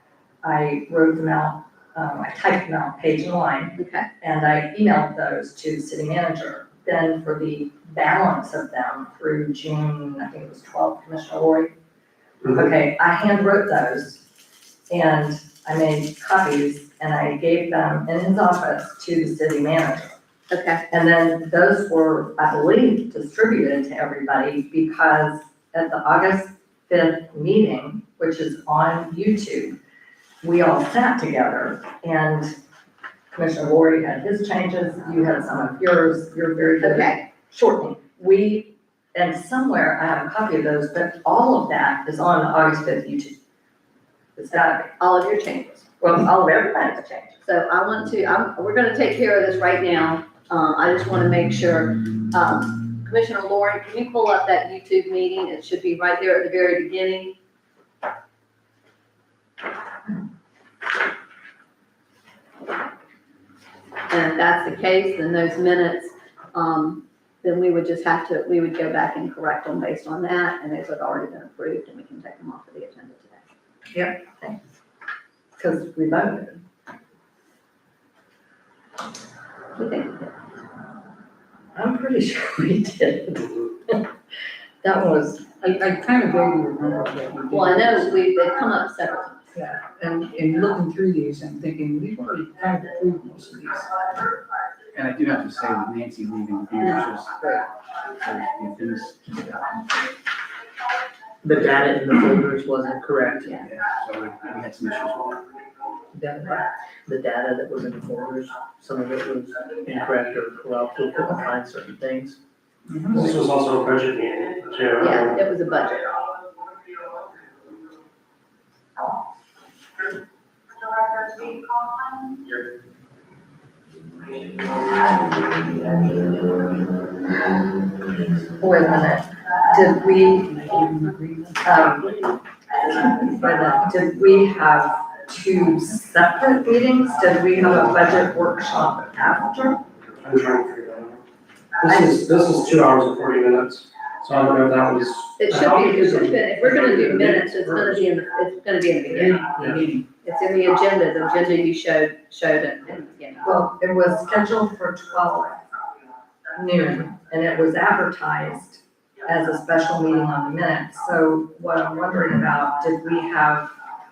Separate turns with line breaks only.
I wrote them out, um, I typed them out page and line.
Okay,
And I emailed those to the city manager. Then for the balance of them through June, I think it was twelve, Commissioner Lori.
mhm.
Okay, I handwrote those and I made copies and I gave them in his office to the city manager.
okay,
And then those were, I believe, distributed to everybody because at the August fifth meeting, which is on YouTube, we all sat together and Commissioner Lori had his changes, you had some of yours, you're very good at
okay,
shortening. We, and somewhere I have a copy of those, but all of that is on the August fifth YouTube. It's gotta be,
all of your changes.
well, all of everybody's changes.
So I want to, I'm, we're gonna take care of this right now. Um, I just wanna make sure, um, Commissioner Lauren, can you pull up that YouTube meeting? It should be right there at the very beginning. And if that's the case, then those minutes, um, then we would just have to, we would go back and correct them based on that, and those have already been approved, and we can take them off of the agenda today.
Cause we voted.
We think we did.
I'm pretty sure we did. That was,
I, I kind of vaguely remember that we did.
Well, I know we've, they've come up several times.
Yeah, and, and looking through these, I'm thinking, we've already kind of approved most of these.
And I do have to say with Nancy leaving, it was just, it was-
the data in the folders wasn't correct,
Yeah.
yeah, so we we had some issues.
the, the data that was in the folders, some of it was incorrect or corrupt, we couldn't find certain things.
This was also a budget meeting, too.
Yeah, it was a budget.
wait a minute, did we, um, wait a minute, did we have two separate meetings? Did we have a budget workshop after?
I'm trying to figure that out. This is, this is two hours and forty minutes, so I don't know if that was.
It should be, it should be, if we're gonna do minutes, it's gonna be in, the it's gonna be in the beginning.
Yeah.
Meeting.
It's in the agenda, the agenda you showed, showed it in the beginning.
Well, it was scheduled for twelve noon, and it was advertised as a special meeting on the minutes. So what I'm wondering about, did we have,